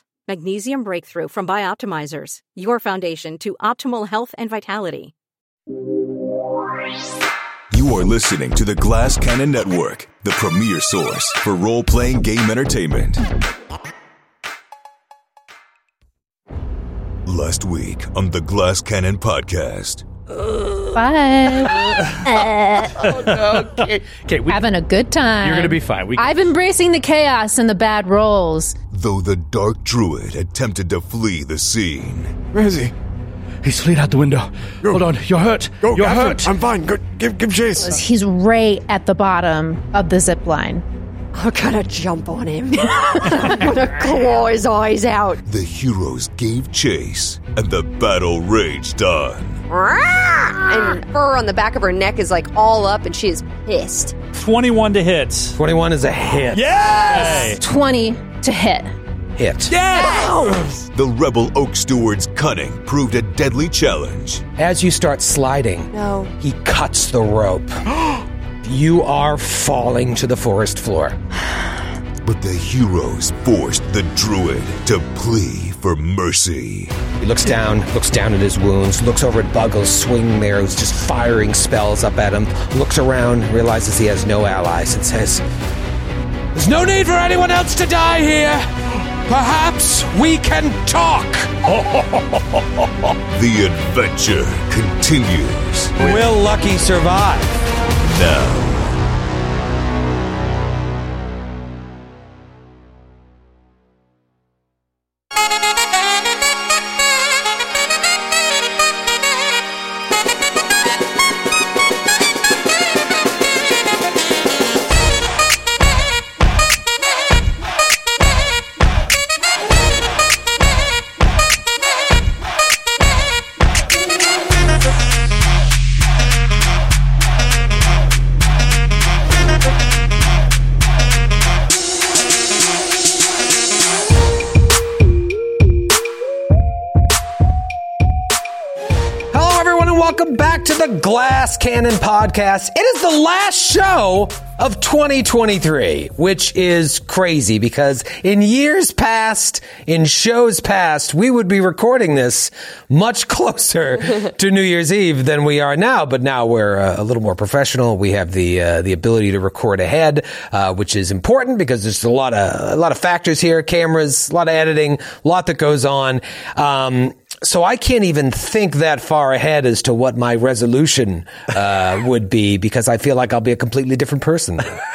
Magnesium Breakthrough from Bioptimizers, your foundation to optimal health and vitality. You are listening to the Glass Cannon Network, the premier source for role-playing game entertainment. Last week on the Glass Cannon podcast. Bye. Oh, okay. Okay, we, Having a good time. You're gonna be fine. We- I'm embracing the chaos and the bad rolls. Though the dark druid attempted to flee the scene, Where is he? he's slid out the window. Hold on, you're hurt. Go, you're Catherine. hurt. I'm fine. Go, give, give chase. He's right at the bottom of the zip line. I'm gonna jump on him. I'm gonna claw his eyes out. the heroes gave chase and the battle raged on. And fur on the back of her neck is like all up, and she is pissed. 21 to hit. 21 is a hit. Yes! 20 to hit. Hit. The rebel oak steward's cunning proved a deadly challenge. As you start sliding, No. he cuts the rope. you are falling to the forest floor. But the heroes forced the druid to plead for mercy. He looks down, looks down at his wounds, looks over at Buggles swinging there, who's just firing spells up at him, looks around, realizes he has no allies, and says, There's no need for anyone else to die here! Perhaps we can talk! The adventure continues Will Lucky survive? now. Hello, everyone, and welcome back to the Glass Cannon Podcast. It is the last show of 2023, which is crazy because in years past, in shows past, we would be recording this much closer to New Year's Eve than we are now. But now we're uh, a little more professional. We have the uh, the ability to record ahead, uh, which is important because there's a lot of a lot of factors here: cameras, a lot of editing, a lot that goes on. Um, so I can't even think that far ahead as to what my resolution uh, would be because I feel like I'll be a completely different person.